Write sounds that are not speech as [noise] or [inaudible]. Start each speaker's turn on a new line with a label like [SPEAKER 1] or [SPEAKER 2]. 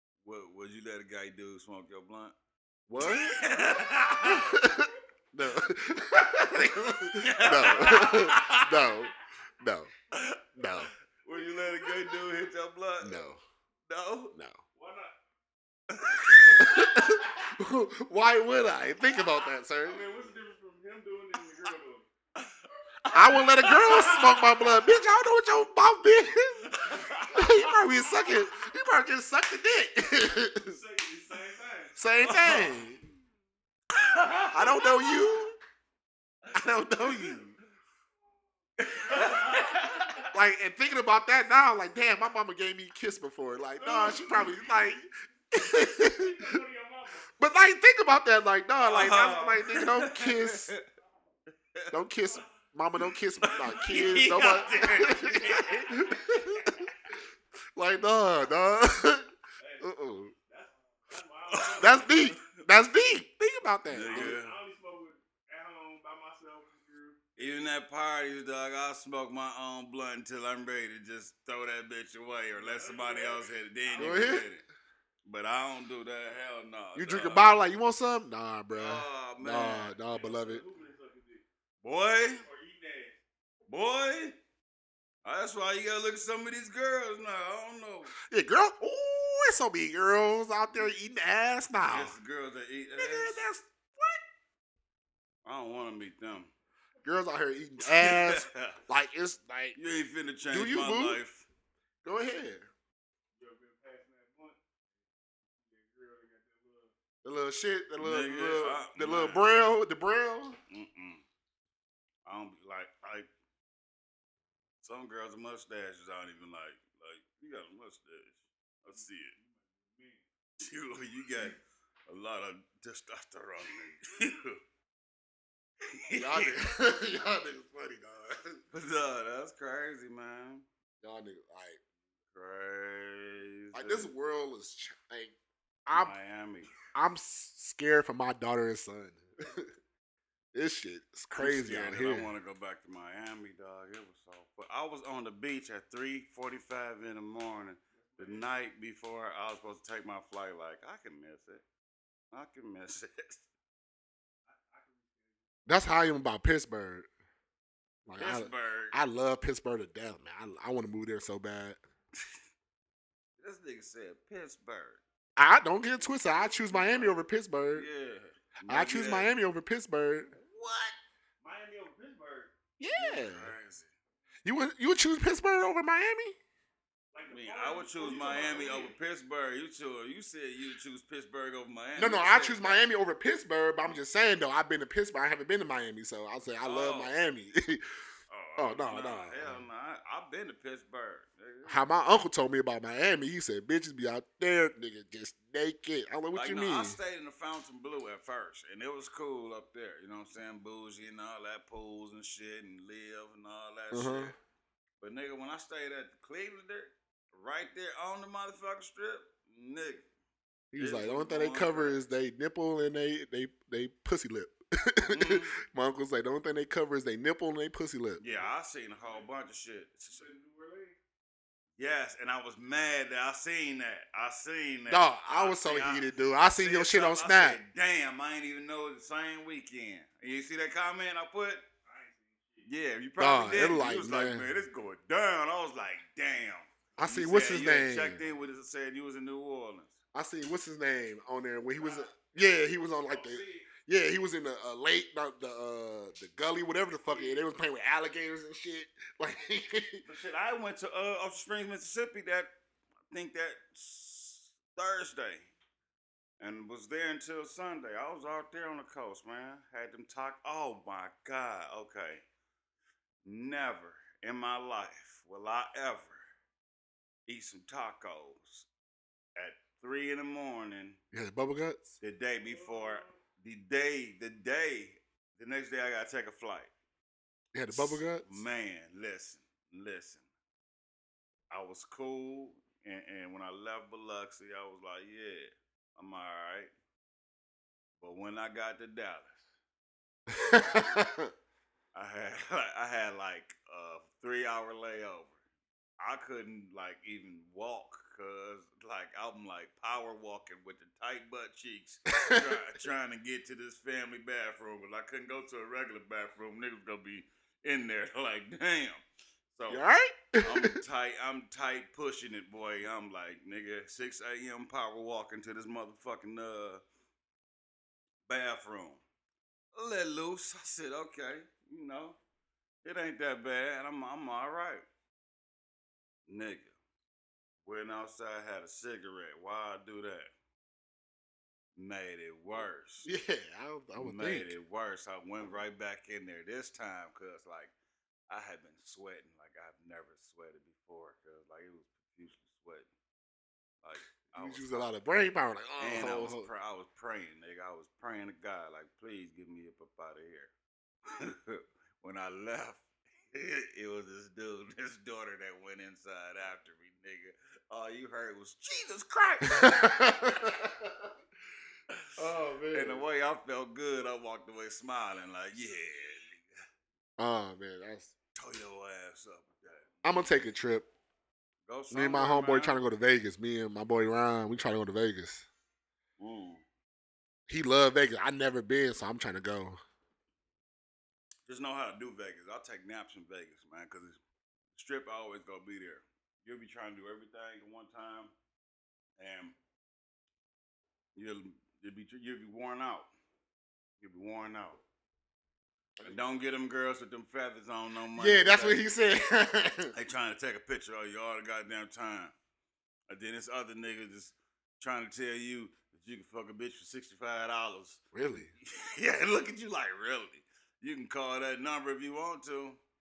[SPEAKER 1] would, would you let a guy dude smoke your blunt? [laughs]
[SPEAKER 2] What?
[SPEAKER 1] no.
[SPEAKER 2] no. [laughs] no. no. No. No.
[SPEAKER 1] Would you let a gay dude hit your blunt?
[SPEAKER 2] No.
[SPEAKER 1] No.
[SPEAKER 2] No.
[SPEAKER 3] Why not?
[SPEAKER 2] [laughs] Why would I? Think about that,
[SPEAKER 3] I
[SPEAKER 2] sir.
[SPEAKER 3] mean, what's the difference from him doing it and the
[SPEAKER 2] [laughs]
[SPEAKER 3] girl doing it?
[SPEAKER 2] I would let a girl smoke my blood, bitch. I don't know what your mouth is. [laughs] you probably suck it. You probably just suck the dick. [laughs]
[SPEAKER 3] It's the same, it's the same thing.
[SPEAKER 2] Same thing. I don't know you. I don't know you. like and thinking about that now, like damn, my mama gave me a kiss before. Like, no, she probably like. [laughs]
[SPEAKER 3] Go to your mama.
[SPEAKER 2] but like, think about that. Like, no, like,
[SPEAKER 1] Uh-huh.
[SPEAKER 2] that's, like, nigga,
[SPEAKER 1] [laughs]
[SPEAKER 2] don't kiss, don't kiss, mama, don't kiss my
[SPEAKER 1] [laughs]
[SPEAKER 2] kids.
[SPEAKER 1] He
[SPEAKER 2] Nobody.
[SPEAKER 1] out there. [laughs]
[SPEAKER 2] like, no, no.
[SPEAKER 3] Hey,
[SPEAKER 2] Uh-uh. [laughs]
[SPEAKER 3] that's- that's why I don't-
[SPEAKER 2] That's deep. That's deep. Think about that.
[SPEAKER 3] I
[SPEAKER 1] Nigga.
[SPEAKER 3] only- I only smoke with at home by myself with the girl.
[SPEAKER 1] Even at parties, dog, I'll smoke my own blunt until I'm ready to just throw that bitch away or let somebody else hit it. Then
[SPEAKER 2] Go
[SPEAKER 1] you can
[SPEAKER 2] ahead.
[SPEAKER 1] hit it. But I don't do that. Hell no.
[SPEAKER 2] You drink a
[SPEAKER 1] dawg.
[SPEAKER 2] bottle, like, you want some? Nah, bruh.
[SPEAKER 1] Oh, man.
[SPEAKER 2] Nah, nah, beloved.
[SPEAKER 3] Hooping and sucking dick.
[SPEAKER 1] Boy,
[SPEAKER 3] Or eating ass.
[SPEAKER 1] boy. That's why you gotta look at some of these girls now. I don't know.
[SPEAKER 2] Yeah, girl. Ooh, it's so many girls out there eating ass now.
[SPEAKER 1] It's the girls that eat
[SPEAKER 2] Nigga,
[SPEAKER 1] ass.
[SPEAKER 2] that's
[SPEAKER 1] I don't want to meet them.
[SPEAKER 2] girls out here
[SPEAKER 1] [laughs]
[SPEAKER 2] eating [laughs] ass. like it's like
[SPEAKER 1] you ain't finna change
[SPEAKER 2] you,
[SPEAKER 1] my
[SPEAKER 2] boo?
[SPEAKER 1] life.
[SPEAKER 2] go ahead.
[SPEAKER 3] You ever been passing that blunt? That girl that got that little-
[SPEAKER 2] The little shit, the little,
[SPEAKER 1] Nigga,
[SPEAKER 2] little
[SPEAKER 1] I-
[SPEAKER 2] the little
[SPEAKER 1] man.
[SPEAKER 2] braille, the
[SPEAKER 1] [laughs]
[SPEAKER 2] braille.
[SPEAKER 1] Mm-mm. I don't be like like some girls' mustaches. I don't even like. Like you got a mustache. I see it. [laughs] You you got a lot of testosterone. in you. [laughs]
[SPEAKER 2] Y'all niggas, [laughs] y'all niggas funny dog.
[SPEAKER 1] But nah, that's crazy, man.
[SPEAKER 2] [laughs] Y'all niggas
[SPEAKER 1] Crazy.
[SPEAKER 2] like like this world is ch- like I'm
[SPEAKER 1] Miami.
[SPEAKER 2] I'm s- scared for my daughter and son. [laughs] This shit is
[SPEAKER 1] I'm
[SPEAKER 2] crazy
[SPEAKER 1] scared
[SPEAKER 2] out
[SPEAKER 1] that
[SPEAKER 2] here.
[SPEAKER 1] I want to go back to Miami, dog. It was so. But I was on the beach at 3:45 in the morning, the night before I was supposed to take my flight. Like I can miss it. I can miss [laughs] it.
[SPEAKER 2] That's how I am about Pittsburgh. Like
[SPEAKER 1] Pittsburgh.
[SPEAKER 2] I, I love Pittsburgh to death, man. I, I want to move there so bad.
[SPEAKER 1] this nigga said Pittsburgh.
[SPEAKER 2] I don't get it twisted. I choose Miami over
[SPEAKER 1] Yeah.
[SPEAKER 2] Pittsburgh. I
[SPEAKER 1] Nigga,
[SPEAKER 2] choose
[SPEAKER 1] that-
[SPEAKER 2] Miami over Pittsburgh.
[SPEAKER 1] What?
[SPEAKER 3] Miami over Pittsburgh.
[SPEAKER 2] Yeah.
[SPEAKER 1] Crazy.
[SPEAKER 2] You would you would choose Pittsburgh over Miami?
[SPEAKER 3] Like
[SPEAKER 1] I
[SPEAKER 3] the
[SPEAKER 1] mean,
[SPEAKER 3] phone
[SPEAKER 1] I would
[SPEAKER 3] is-
[SPEAKER 1] choose
[SPEAKER 3] you know,
[SPEAKER 1] Miami
[SPEAKER 3] yeah.
[SPEAKER 1] over Pittsburgh. You chose. You said you choose Pittsburgh over Miami.
[SPEAKER 2] No, no,
[SPEAKER 1] You
[SPEAKER 2] I
[SPEAKER 1] said-
[SPEAKER 2] choose Miami over Pittsburgh, but I'm just saying though, I've been to Pittsburgh. I haven't been to Miami, so I'll say I love
[SPEAKER 1] Oh.
[SPEAKER 2] Miami. [laughs]
[SPEAKER 1] Oh,
[SPEAKER 2] Oh, no,
[SPEAKER 1] nah,
[SPEAKER 2] no.
[SPEAKER 1] Hell no. I've been to Pittsburgh. nigga.
[SPEAKER 2] How my uncle told me about Miami, he said bitches be out there, nigga, just naked. I'm like, what
[SPEAKER 1] like,
[SPEAKER 2] you
[SPEAKER 1] no,
[SPEAKER 2] mean?
[SPEAKER 1] I stayed in the Fountain Blue at first, and it was cool up there. You know what I'm saying? Bougie and all that, pools and shit, and live and all that
[SPEAKER 2] Uh-huh.
[SPEAKER 1] shit. But nigga, when I stayed at the Cleveland, there, right there on the motherfucking strip, nigga,
[SPEAKER 2] He was
[SPEAKER 1] It
[SPEAKER 2] like, the only
[SPEAKER 1] was
[SPEAKER 2] thing they
[SPEAKER 1] going
[SPEAKER 2] cover
[SPEAKER 1] crazy.
[SPEAKER 2] is they nipple and they they they pussy lip.
[SPEAKER 1] Mhm.
[SPEAKER 2] [laughs] My uncle's like, the only thing they cover is they nipple and they pussy lip.
[SPEAKER 1] yeah, I seen a whole bunch of shit.
[SPEAKER 3] You been to New Orleans?
[SPEAKER 1] Yes, and I was mad that I seen that. I seen that.
[SPEAKER 2] Dog, I was so
[SPEAKER 1] seen- I-
[SPEAKER 2] heated, dude. I seen your shit on
[SPEAKER 1] something, I
[SPEAKER 2] Snap.
[SPEAKER 1] said, Damn, I ain't even know it was the same weekend. And you see that comment I put?
[SPEAKER 3] I ain't seen shit.
[SPEAKER 1] Yeah, you
[SPEAKER 2] Dog,
[SPEAKER 1] probably
[SPEAKER 2] it
[SPEAKER 1] did. You
[SPEAKER 2] like,
[SPEAKER 1] was
[SPEAKER 2] man.
[SPEAKER 1] like, man, it's going down. I was like, damn.
[SPEAKER 2] I
[SPEAKER 1] You
[SPEAKER 2] see what's
[SPEAKER 1] said
[SPEAKER 2] his
[SPEAKER 1] you had
[SPEAKER 2] name.
[SPEAKER 1] Checked in with us and said you was in New Orleans.
[SPEAKER 2] I see what's his name on there when he was. Yeah, he was on like
[SPEAKER 3] Oh,
[SPEAKER 2] the
[SPEAKER 3] see,
[SPEAKER 2] yeah he was in the uh, lake the the, uh, the gully whatever the fuck it- they was playing with alligators and shit [laughs] like
[SPEAKER 1] But shit, I went to uh, Ocean Springs, Mississippi. That I think that s- Thursday, and was there until Sunday. I was out there on the coast, man. Had them talk. Oh my God. Okay. Never in my life will I ever eat some tacos at three in the morning
[SPEAKER 2] yeah the bubble guts
[SPEAKER 1] the day before the day the day the next day I gotta take a flight.
[SPEAKER 2] yeah the bubble guts
[SPEAKER 1] Man, listen, listen. I was cool, and, and when I left Biloxi, I was like, yeah, I'm all right. But when I got to Dallas, [laughs] I had [laughs] I had like a three hour layover. I couldn't like even walk because like I'm like power walking with the tight butt cheeks try,
[SPEAKER 2] [laughs]
[SPEAKER 1] trying to get to this family bathroom, but I couldn't go to a regular bathroom. Niggas gonna be in there [laughs] like, damn. So
[SPEAKER 2] you all right
[SPEAKER 1] I'm tight. I'm tight pushing it, boy. I'm like, nigga, 6 a.m. power walking to this motherfucking uh bathroom. I let loose. I said, okay, you know, it ain't that bad. I'm I'm all right, nigga. Went outside, had a cigarette. Why I do that? Made it worse
[SPEAKER 2] yeah I, I would
[SPEAKER 1] made
[SPEAKER 2] think
[SPEAKER 1] it worse. I went right back in there this time because like I had been sweating like I've never sweated before because like it was profusely sweating. Like I
[SPEAKER 2] you
[SPEAKER 1] was,
[SPEAKER 2] was using a lot of brain power like oh
[SPEAKER 1] and I
[SPEAKER 2] ho,
[SPEAKER 1] was
[SPEAKER 2] ho.
[SPEAKER 1] pra- I was praying, nigga. I was praying to God like, please get me up up out of here. [laughs] when I left. [laughs] It was this dude, [laughs] this daughter that went inside after me, nigga. All you heard was Jesus Christ.
[SPEAKER 2] [laughs] oh
[SPEAKER 1] [laughs] And the way I felt good, I walked away smiling, like, yeah, nigga,
[SPEAKER 2] oh man that's
[SPEAKER 1] tow your ass up with that.
[SPEAKER 2] I'm gonna take a trip
[SPEAKER 1] Go
[SPEAKER 2] me and my
[SPEAKER 1] somewhere,
[SPEAKER 2] homeboy
[SPEAKER 1] man.
[SPEAKER 2] trying to go to Vegas me and my boy Ryan we trying to go to Vegas
[SPEAKER 1] Mm.
[SPEAKER 2] he love Vegas I never been so I'm trying to go
[SPEAKER 1] Just know how to do Vegas. I'll take naps in Vegas, man, because strip always gonna be there. You'll be trying to do everything at one time, and you'll you'll be you'll be worn out. You'll be worn out. And don't get them girls with them feathers on no money.
[SPEAKER 2] yeah that's
[SPEAKER 1] okay?
[SPEAKER 2] what he said
[SPEAKER 1] [laughs]
[SPEAKER 2] [laughs]
[SPEAKER 1] They trying to take a picture of you all the goddamn time. And then this other nigga just trying to tell you that you can fuck a bitch for sixty five dollars.
[SPEAKER 2] really
[SPEAKER 1] [laughs] yeah, and look at you like really. You can call that number if you want to.